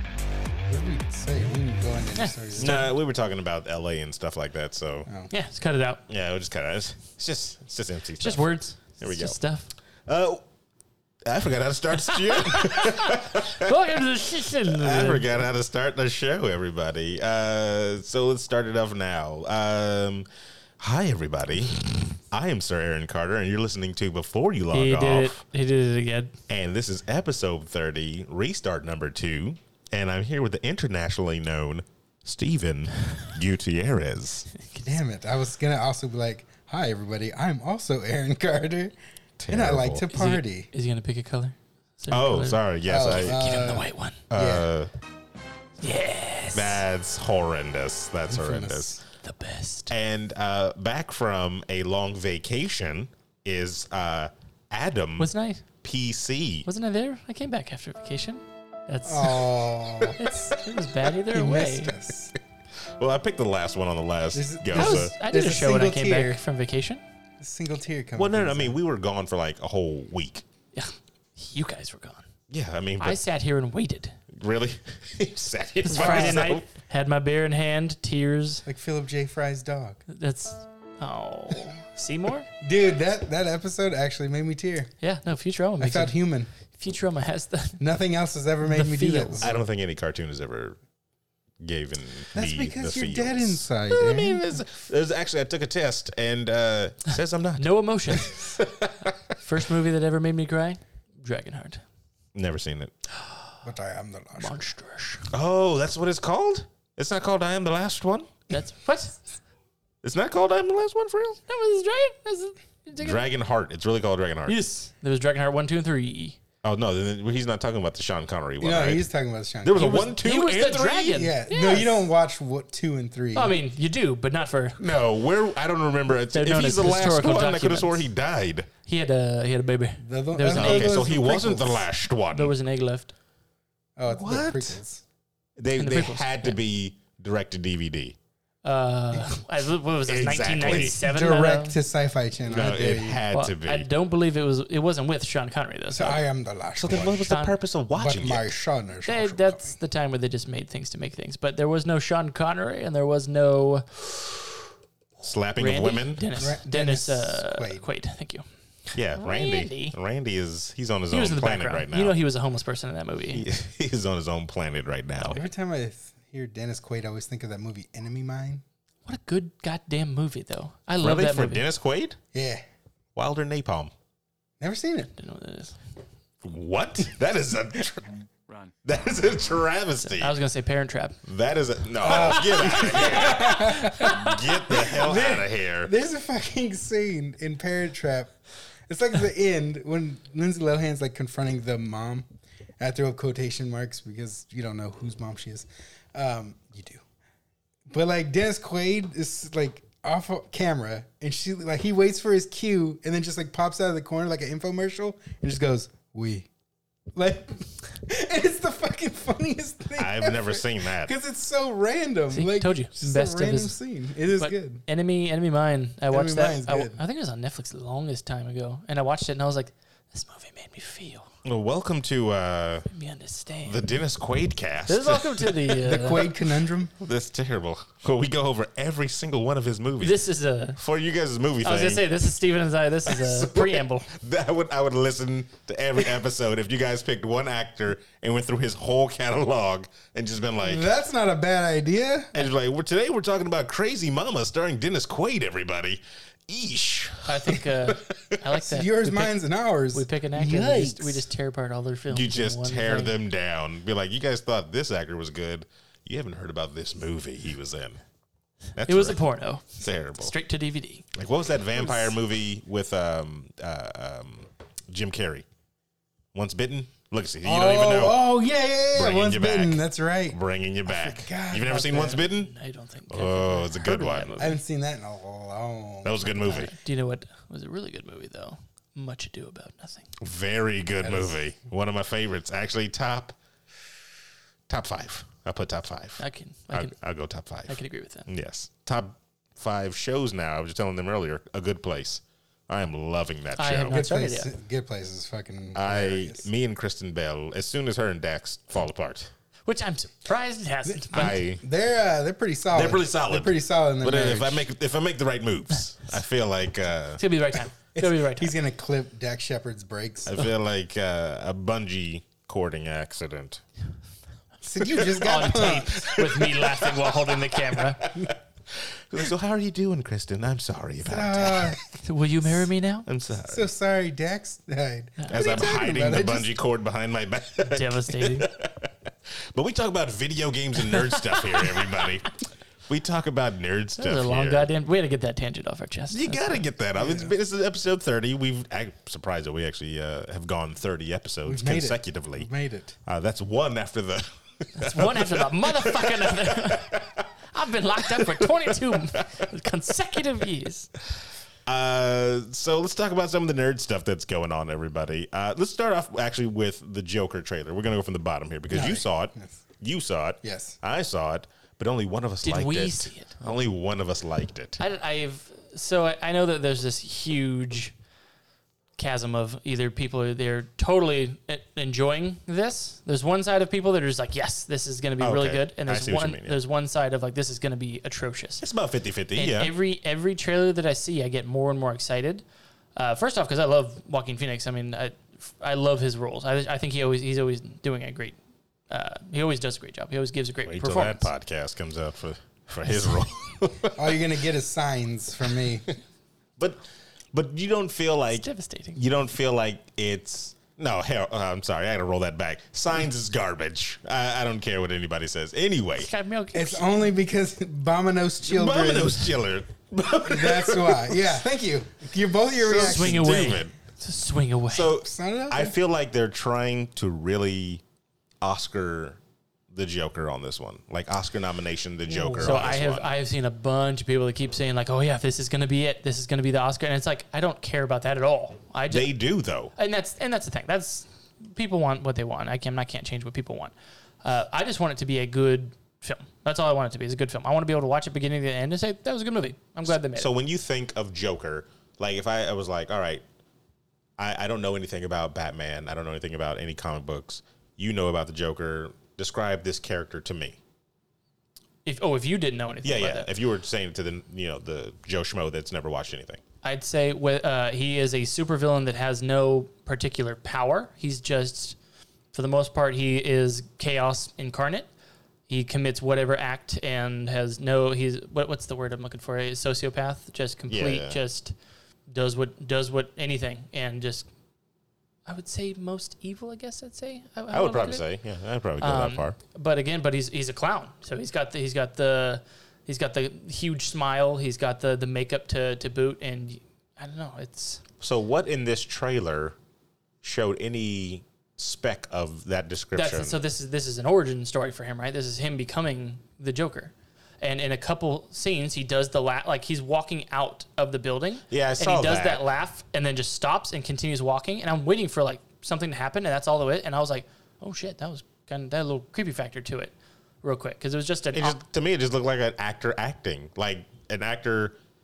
What did we say? We didn't go in there and started. No, we were talking about LA and stuff like that. So Yeah, let's cut it out. yeah, we'll just kind of it's, it's just it's just empty. Just stuff. words. There we It's go. Just stuff. Uh, I forgot how to start the show. Welcome to the session. I forgot how to start the show, everybody. Uh, so let's start it off now. Um, hi, everybody. I am Sir Aaron Carter, and you're listening to Before You Log He Off. did it. He did it again. And this is episode 30, restart number two. And I'm here with the internationally known Stephen Gutierrez. Damn it. I was going to also be like, hi, everybody. I'm also Aaron Carter. And I like to Terrible. Is he- party. Is he gonna pick a color? Is there a Oh, color? sorry. Yes, Oh, I. uh, Give him the white one. uh, yes. That's horrendous. That's horrendous. the best. And uh, back from a long vacation is uh, Adam Wasn't I? PC. Wasn't I there? I came back after vacation. That's. Oh, It's, it was bad either you way. missed us. Well, I picked the last one on the This last is- go. I, That so- was, I There's did a a show when I single came tear. back from vacation. A single tear coming. well, no, no, I from his mean, we were gone for like a whole week. Yeah, you guys were gone. Yeah, I mean, but I sat here and waited. really? You sat here It was by Friday yourself. night. Had my beer in hand. Tears. eye. Like Philip J. Fry's dog. That's. Oh, Seymour. Dude, that, that episode actually made me tear. Yeah, no, Futurama I makes felt it. human. Futurama has the. Nothing else has ever made The me do feels. that. I don't think any cartoon has ever given That's me because the you're dead feels. inside. eh? I Aaron. mean, there's, there's actually I took a test and uh, it says I'm not. No emotion. First movie that ever made me cry? Dragonheart. Never seen it. but I am the last. Monstrous. Oh, that's what it's called. It's not called I am the last one. That's what? It's not called I am the last one for real. That was Dragon. That was Dragon Heart. It's really called Dragon Heart. Yes. There was Dragonheart one, two, and three. Oh no, then he's not talking about the Sean Connery one. No, right? he's talking about Sean. there was a was- one, two, he was and the three. dragon. yeah. No, Yes. you don't watch what two and three. I mean, you do, but not for. No, where I don't remember. It's, They're if known he's as the last historical one, I could have documents. swore he died. He had a he had a baby. The- the- there was an Oh, Okay, egg. those so are he the wasn't the prequels. last one. There was an egg left. oh, it's the What? prequels. they in the they prequels, had to be direct to DVD. Uh, I- what was this? Exactly. Nineteen ninety seven. uh, direct to Sci-Fi Channel. No, How dare Uh, it you. had to be. I don't believe it was. It wasn't with Sean Connery though. so So I am the last. so then, one, what was the Sean- purpose of but watching my it? son is. They- also that's the time where they just made things to make things. But there was no Sean Connery, and there was no Slapping Randy of women. Dennis Ra- Dennis, Dennis uh, Quaid. Quaid. Thank you. Yeah, Randy. Randy. Randy. is he's on his He own was in the planet background. right now. You know he was a homeless person in that movie. he's on his own planet right now. coming. Every time I th- hear Dennis Quaid, I always think of that movie Enemy Mine. What a good goddamn movie though. I love Really that for movie. Dennis Quaid? Yeah, Wilder Napalm. never seen it. Didn't know what that is. What? That is a tra- Run. that is a travesty. I was gonna say Parent Trap. That is a no. get out of here. Get the hell out of here. There's a fucking scene in Parent Trap. It's like the end when Lindsay Lohan's like confronting the mom. I throw up quotation marks because you don't know whose mom she is. Um, you do. But like Dennis Quaid is like off of camera and she like he waits for his cue and then just like pops out of the corner like an infomercial and just goes, We. Like and it's the fucking funniest thing. I've never seen that. because it's so random. See, like told you. it's just Best a of random his- scene. It is But good. Enemy Enemy Mine. I watched Mine's that. I, good. I think it was on Netflix the longest time ago, and I watched it and I was like, this movie made me feel, Well, welcome to uh, made me understand. the Dennis Quaid cast. this is welcome to the. Uh, Quaid conundrum. That's terrible. Well, we go over every single one of his movies. This is a. for you guys' movie I was thing, gonna say this is Steven and I. This is a preamble. that I would I would listen to every episode if you guys picked one actor and went through his whole catalog and just been like, That's not a bad idea. and just like well, today we're talking about Crazy Mama starring Dennis Quaid. Everybody, eesh. I think uh, I like that. Yours, we pick, mine's, and ours. We pick an actor. And we, just, we just tear apart all their films. You in just one tear thing. them down. Be like, you guys thought this actor was good. You haven't heard about this movie he was in. That's It was a right. porno, terrible. straight to DVD. Like, what was that vampire movie with um, uh, um, Jim Carrey? Once bitten. Look, see, you oh, don't even know. Oh yeah, yeah, yeah. Bringing Once you bitten. back. That's right. Bringing you back. forgot You've never about seen that. Once Bitten? I don't think. Oh, it's a good heard of that one. I haven't seen that in a long. That was a good movie. Do you know what was a really good movie though? Much Ado About Nothing. Very good movie. One of my favorites. Actually, top Top five. I put top five. I can- I I can- will go top five. I can agree with that. Yes. Top five shows now. I was just telling them earlier. A good place. I am loving that I show. have not Good started place, yet. good place is fucking. I, hilarious. me and Kristen Bell, as soon as her and Dax fall apart, Which I'm surprised it hasn't. But I They're uh, they're pretty solid. they're pretty solid. They're pretty solid in their But uh, if I marriage. make if I make the right moves, I feel like uh, it's gonna be the right time. It's gonna be the right time. He's gonna clip Dak Shepard's brakes. I feel like uh, a bungee cording accident. Said you just on got tape with me laughing while holding the camera. So how are you doing, Kristen? I'm sorry about that. Uh, Will you marry me now? I'm sorry. so sorry, Dax died. As I'm hiding the about? I bungee just- cord behind my back. Devastating. But we talk about video games and nerd stuff here, everybody. We talk about nerd stuff. That was a long here. goddamn. We had to get that tangent off our chest. You gotta get that up. It's been, this is episode thirty. We've I'm surprised that we actually uh, have gone thirty episodes We've made it. consecutively. We've made it. Uh, that's one after the. It's one after the motherfucking other. I've been locked up for 22 consecutive years. Uh, so let's talk about some of the nerd stuff that's going on, everybody. Uh, let's start off actually with the Joker trailer. We're gonna go from the bottom here because you saw it. You saw it. Yes. I saw it, but only one of us liked we it. see it? Only one of us liked it. I, I've so I, I know that there's this huge chasm of either people who they're totally e- enjoying this. There's one side of people that are just like, yes, this is going to be really Oh, Okay. good, and I there's see what you one mean, yeah. there's one side of like this is going to be atrocious. it's about 50-50, And Yeah. every every trailer that I see, I get more and more excited. Uh, first off, because I love Joaquin Phoenix. I mean, I, I love his roles. I, I think he always he's always doing a great. Uh, he always does a great job. He always gives a great Wait till performance. that podcast comes out for for his role. All Oh, you're gonna get is signs from me. but but you don't feel like Devastating. you don't feel like it's no hell uh, i'm sorry i gotta roll that back signs is garbage I, I don't care what anybody says anyway God, milk. It's only because Bomino's children. Domino's chiller That's why. Yeah. Thank you. You both your reactions. swing away. Stupid. Just swing away. so Sign it up. i feel like they're trying to really oscar the joker on this one like oscar nomination the joker So on I this have one. I have seen a bunch of people that keep saying like, oh yeah, this is gonna be it. This is gonna be the Oscar, and it's like I don't care about that at all. I just they do though and that's and that's the thing. That's people want what they want. I can I can't change what people want. Uh, I just want it to be a good film. That's all I want it to be. It's a good film. I want to be able to watch it beginning to the end and say that was a good movie. I'm glad they made So it. when you think of Joker, like if I, I was like, all right, I, I don't know anything about Batman. I don't know anything about any comic books. You know about the Joker. Describe this character to me. If oh, if you didn't know anything Yeah, about yeah. that, If you were saying it to the you know the Joe Schmo that's never watched anything, I'd say wh- uh, he is a supervillain that has no particular power. He's just, for the most part, he is chaos incarnate. He commits whatever act and has no. He's what, what's the word I'm looking for? A sociopath, just complete, Yeah. just does what does what anything and just. I would say most evil. I guess I'd say. I, I would probably say, yeah, I'd probably go that far. But again, but he's he's a clown. So he's got the he's got the he's got the huge smile. He's got the the makeup to to boot, and I don't know. It's So what in this trailer showed any speck of that description? That's, so this is this is an origin story for him, right? This is him becoming the Joker. And in a couple scenes, he does the laugh, like he's walking out of the building. Yeah, I and saw he does that. that. laugh, and then just stops and continues walking. And I'm waiting for like something to happen, and that's all the way. And I was like, oh shit, that was kind of that little creepy factor to it, real quick, because it was just an It op- just to me, it just looked like an actor acting, like an actor